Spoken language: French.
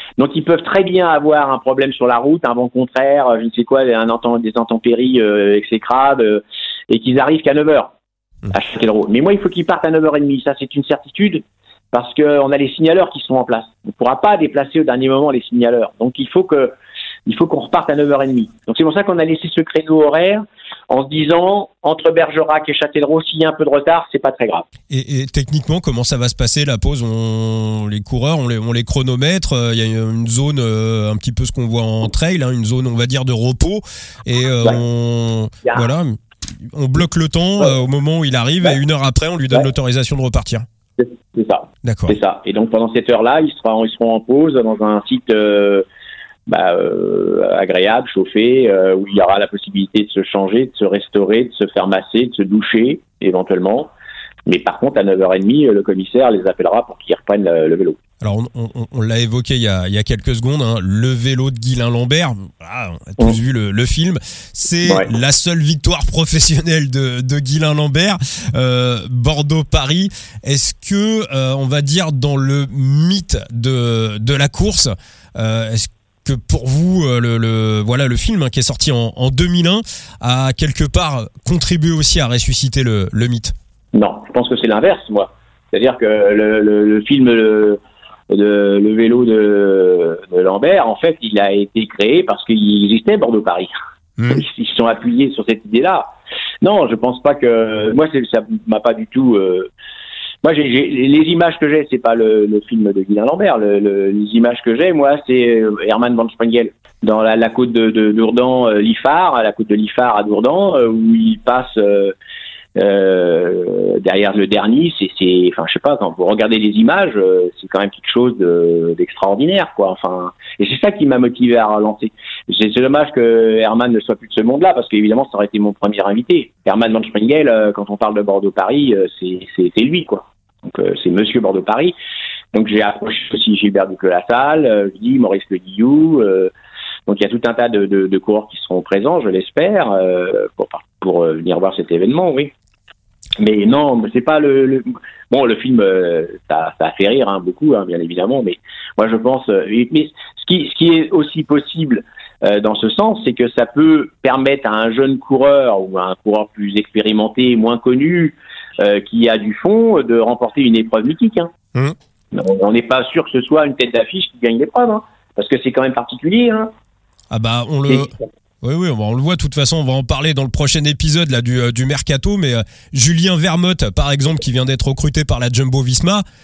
Donc ils peuvent très bien avoir un problème sur la route, un vent contraire, je ne sais quoi, un des intempéries euh, exécrables, euh, et qu'ils arrivent qu'à 9h à Châtellerault. Mais moi, il faut qu'ils partent à 9h30, ça c'est une certitude, parce qu'on a les signaleurs qui sont en place. On ne pourra pas déplacer au dernier moment les signaleurs. Donc il faut que il faut qu'on reparte à 9h30. Donc c'est pour ça qu'on a laissé ce créneau horaire en se disant entre Bergerac et Châtellerault, s'il y a un peu de retard, c'est pas très grave. Et, techniquement, comment ça va se passer la pause? On, Les coureurs, on les, on les chronomètre. Euh, il y a une zone euh, un petit peu ce qu'on voit en trail, hein, une zone on va dire de repos, et euh, on voilà, on bloque le temps au moment où il arrive, et une heure après, on lui donne l'autorisation de repartir. C'est ça. D'accord. C'est ça. Et donc pendant cette heure-là, ils seront, ils seront en pause dans un site bah, euh, agréable, chauffé, euh, où il y aura la possibilité de se changer, de se restaurer, de se faire masser, de se doucher éventuellement. Mais par contre, à 9h30, le commissaire les appellera pour qu'ils reprennent le, vélo. Alors, on, l'a évoqué il y, a, il y, a, quelques secondes, hein, le vélo de Guylain Lambert. on a tous vu le, le film. C'est la seule victoire professionnelle de, de Guylain Lambert, euh, Bordeaux-Paris. Est-ce que, euh, on va dire, dans le mythe de, de la course, euh, est-ce que pour vous, euh, le, voilà le film hein, qui est sorti en, 2001 a quelque part contribué aussi à ressusciter le, mythe Non, je pense que c'est l'inverse, moi. C'est-à-dire que le, film le, le, vélo de, Lambert, en fait, il a été créé parce qu'il existait Bordeaux-Paris. Hmm. Ils se sont appuyés sur cette idée-là. Non, je pense pas que moi, ça m'a pas du tout. Euh, moi, j'ai, les images que j'ai, c'est pas le, le, film de Guylain Lambert. Le, les images que j'ai, moi, c'est euh, Herman van Sprengel dans la, la côte de, de Dourdan, euh, à la côte de Lifar à Dourdan, euh, où il passe euh, euh, derrière le dernier. C'est, enfin, je sais pas, quand vous regardez les images, c'est quand même quelque chose de, d'extraordinaire, quoi. Enfin, et c'est ça qui m'a motivé à relancer. C'est, dommage que Herman ne soit plus de ce monde-là, parce qu'évidemment, ça aurait été mon premier invité. Herman van Sprengel, quand on parle de Bordeaux-Paris, c'est, c'est, lui, quoi. Donc euh, c'est Monsieur Bordeaux-Paris. Donc j'ai approché aussi Gilbert Duclos-Lassalle, euh, dis Maurice Le Guillou. Euh, donc il y a tout un tas de, de, de coureurs qui seront présents, je l'espère, pour, pour venir voir cet événement, oui. Mais non, c'est pas le, bon le film ça, ça a fait rire hein, beaucoup hein, bien évidemment, mais moi je pense mais ce qui ce qui est aussi possible dans ce sens, c'est que ça peut permettre à un jeune coureur ou à un coureur plus expérimenté, moins connu, euh, qui a du fond de remporter une épreuve mythique. Hein. Mmh. On n'est pas sûr que ce soit une tête d'affiche qui gagne l'épreuve, parce que c'est quand même particulier. Ah bah on le. Oui, oui, on le voit de toute façon, on va en parler dans le prochain épisode là, du, euh, du Mercato, mais euh, Julien Vermotte, par exemple, qui vient d'être recruté par la Jumbo Visma,